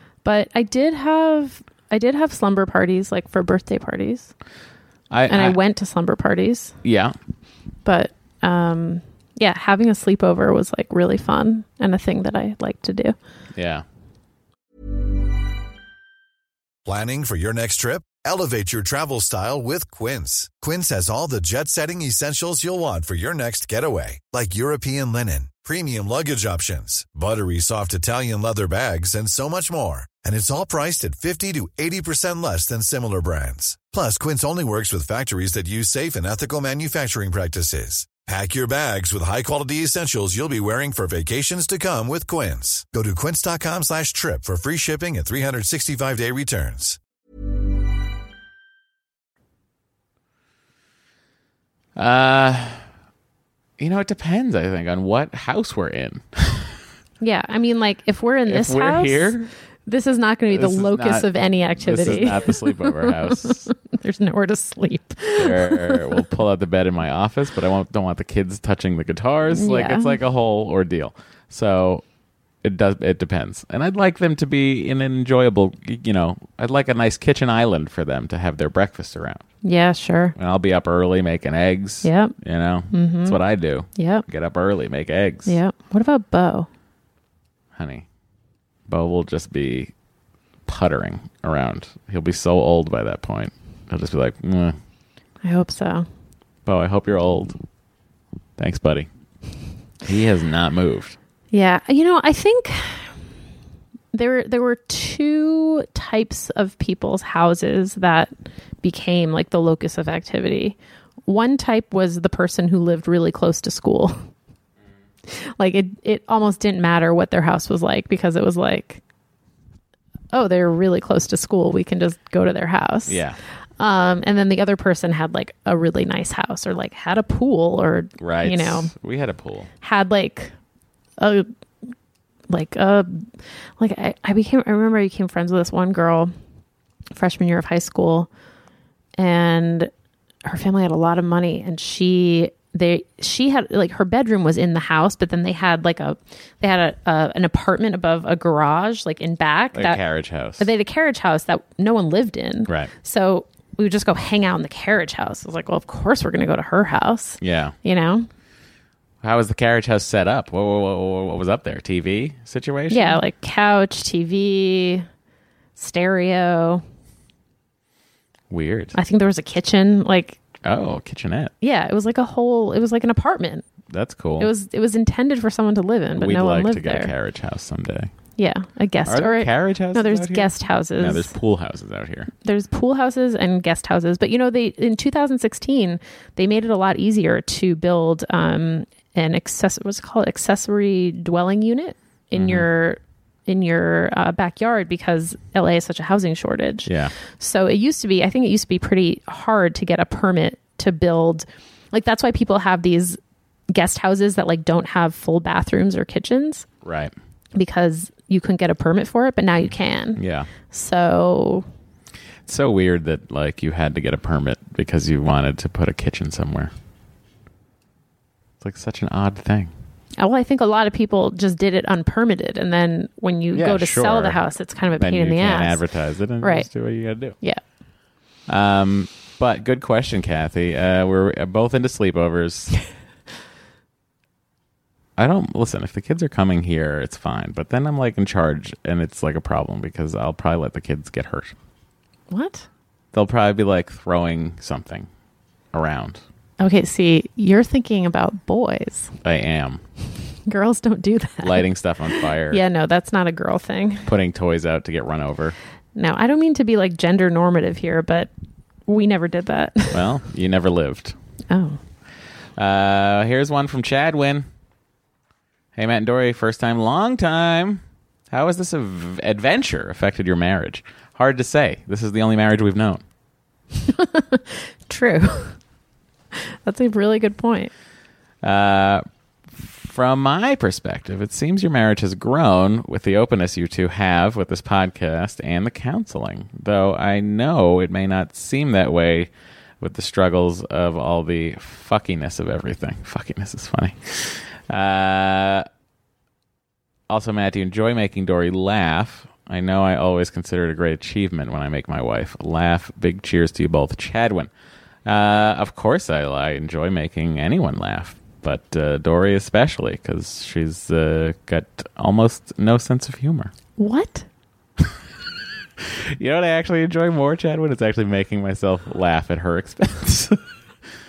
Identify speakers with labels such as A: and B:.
A: But I did have I did have slumber parties like for birthday parties.
B: I
A: And I went to slumber parties,
B: Yeah,
A: but um yeah, having a sleepover was like really fun and a thing that I like to do.
B: yeah.
C: Planning for your next trip? Elevate your travel style with Quince. Quince has all the jet setting essentials you'll want for your next getaway, like European linen, premium luggage options, buttery soft Italian leather bags, and so much more. And it's all priced at 50 to 80% less than similar brands. Plus, Quince only works with factories that use safe and ethical manufacturing practices. Pack your bags with high-quality essentials you'll be wearing for vacations to come with Quince. Go to quince.com slash trip for free shipping and 365-day returns.
B: Uh, you know, it depends. I think on what house we're in.
A: Yeah, I mean like if we're in this
B: if we're
A: house,
B: here,
A: this is not going to be
B: this
A: the
B: is
A: locus
B: not-
A: of any activity.
B: This is not the sleepover house.
A: There's nowhere to sleep.
B: There- we'll pull out the bed in my office, but I won't, don't want the kids touching the guitars. Like
A: Yeah.
B: it's like a whole ordeal. So it does. It depends, and I'd like them to be in an enjoyable. You know, I'd like a nice kitchen island for them to have their breakfast around.
A: Yeah, sure.
B: And I'll be up early making eggs.
A: Yep.
B: You know, that's what I do.
A: Yep.
B: Get up early, make eggs.
A: Yep. What about Bo?
B: honey, Bo will just be puttering around. He'll be so old by that point. He'll just be like, "Mwah.
A: I hope so.
B: Bo, I hope you're old. Thanks, buddy. He has not moved.
A: Yeah, you know, I think there there were two types of people's houses that became like the locus of activity. One type was the person who lived really close to school.
B: Mm.
A: like it it almost didn't matter what their house was like because it was like oh, they're really close to school, we can just go to their house.
B: Yeah.
A: Um and then the other person had like a really nice house or like had a pool or
B: Right.
A: you know
B: we had a pool.
A: had like a like a like I, I became I remember I became friends with this one girl freshman year of high school and her family had a lot of money and she they she had like her bedroom was in the house but then they had like a they had a, a an apartment above a garage like in back
B: Like a carriage house.
A: but they had a carriage house that no one lived in
B: Right.
A: so we would just go hang out in the carriage house I was like well of course we're gonna go to her house
B: yeah.
A: you know
B: How was the carriage house set up? What, what, what, what was up there? TV situation?
A: Yeah, like couch, TV, stereo.
B: Weird.
A: I think there was a kitchen. Like
B: oh, kitchenette.
A: Yeah, it was like a whole. It was like an apartment.
B: That's cool.
A: It was it was intended for someone to live in, but
B: We'd
A: no
B: like
A: one lived
B: to go
A: there.
B: carriage house someday.
A: yeah, a guest
B: Are
A: or
B: there carriage houses?
A: no, there's
B: out here?
A: guest houses.
B: No, there's pool houses out here.
A: there's pool houses and guest houses but you know they in 2016 they made it a lot easier to build um an access what's it called accessory dwelling unit in
B: Mm-hmm.
A: your in your uh, backyard because LA is such a housing shortage
B: Yeah.
A: so it used to be, I think it used to be pretty hard to get a permit to build. Like that's why people have these guest houses that like don't have full bathrooms or kitchens
B: Right.
A: because you couldn't get a permit for it, but now you can.
B: Yeah.
A: So
B: It's so weird that like you had to get a permit because you wanted to put a kitchen somewhere. It's like such an odd thing.
A: uh, well, I think a lot of people just did it unpermitted, and then when you
B: Yeah,
A: go to sell
B: sure.
A: the house, it's kind of a
B: Then
A: pain
B: you
A: in the
B: can't
A: ass.
B: advertise it and
A: Right.
B: just do what you got to do.
A: yeah,
B: Um, but good question, Kathy. Uh, we're both into sleepovers. I don't listen. If the kids are coming here, it's fine. But then I'm like in charge, and it's like a problem because I'll probably let the kids get hurt.
A: what?
B: They'll probably be like throwing something around.
A: Okay, see, you're thinking about boys.
B: I am
A: Girls don't do that.
B: lighting stuff on fire,
A: Yeah, no, that's not a girl thing.
B: putting toys out to get run over.
A: No, I don't mean to be like gender normative here, but we never did that.
B: Well, you never lived.
A: oh.
B: Uh, here's one from Chadwin. Hey, Matt and Dory, first time, long time. How has this av- adventure affected your marriage? Hard to say. This is the only marriage we've known.
A: True. That's a really good point.
B: Uh, from my perspective, it seems your marriage has grown with the openness you two have with this podcast and the counseling, though I know it may not seem that way with the struggles of all the fuckiness of everything. Fuckiness is funny. Uh, also, Matt, do you enjoy making Dory laugh? I know I always consider it a great achievement when I make my wife laugh. Big cheers to you both, Chadwin. Uh, of course, I, I enjoy making anyone laugh, but uh, Dory especially because she's uh, got almost no sense of humor.
A: What?
B: You know what I actually enjoy more, Chadwin? It's actually making myself laugh at her expense.